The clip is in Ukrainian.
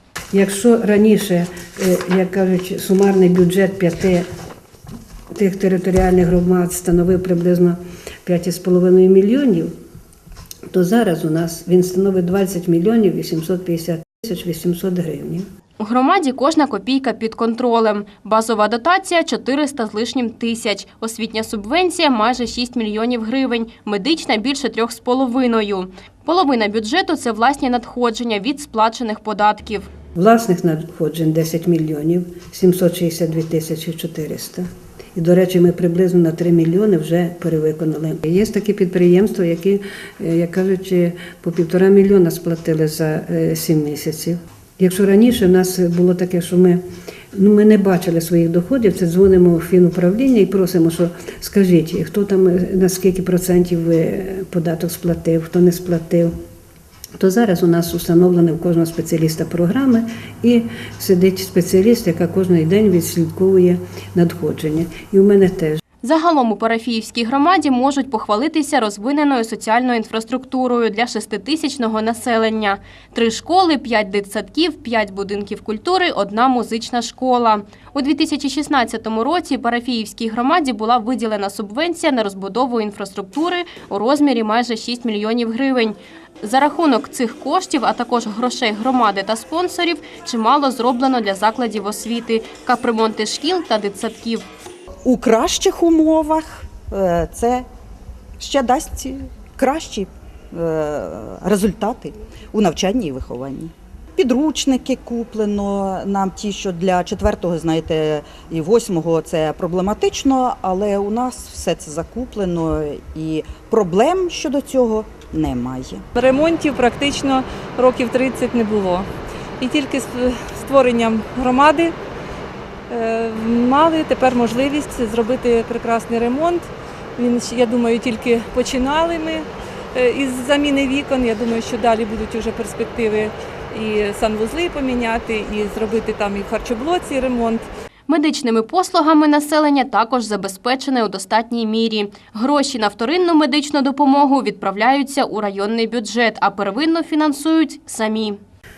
Якщо раніше, е, як кажуть, сумарний бюджет п'яти тих територіальних громад становив приблизно 5,5 мільйонів, то зараз у нас він становить 20 мільйонів 850 тисяч 800 гривень. У громаді кожна копійка під контролем. Базова дотація 400 з лишнім тисяч. Освітня субвенція майже 6 мільйонів гривень. Медична більше 3,5. Половина бюджету це власні надходження від сплачених податків. Власних надходжень 10 мільйонів 762 тисячі 400. І, до речі, ми приблизно на 3 мільйони вже перевиконали. Є такі підприємства, які, е, як кажуть, по півтора мільйона сплатили за 7 місяців. Якщо раніше в нас було таке, що ми, ну, ми не бачили своїх доходів, це дзвонимо в фінуправління і просимо, що скажіть, хто там е, на скільки процентів податок сплатив, хто не сплатив. То зараз у нас установлені у кожного спеціаліста програми, і сидить спеціаліст, яка кожен день відслідковує надходження. І у мене теж. Загалом у парафіївській громаді можуть похвалитися розвиненою соціальною інфраструктурою для шеститисячного населення. Три школи, п'ять дитсадків, п'ять будинків культури, одна музична школа. У 2016 році парафіївській громаді була виділена субвенція на розбудову інфраструктури у розмірі майже 6 мільйонів гривень. За рахунок цих коштів, а також грошей громади та спонсорів, чимало зроблено для закладів освіти, капремонти шкіл та дитсадків. У кращих умовах е, це ще дасть кращі е, результати у навчанні і вихованні. Підручники куплено нам ті, що для четвертого, знаєте, і восьмого це проблематично, але у нас все це закуплено і проблем щодо цього немає. Ремонтів практично років 30 не було. І тільки з створенням громади е, мали тепер можливість зробити прекрасний ремонт. Він, я думаю, тільки починали ми е, із заміни вікон. Я думаю, що далі будуть вже перспективи і санвузли поміняти, і зробити там і в харчоблоці ремонт. Медичними послугами населення також забезпечене у достатній мірі. Гроші на вторинну медичну допомогу відправляються у районний бюджет, а первинно фінансують самі.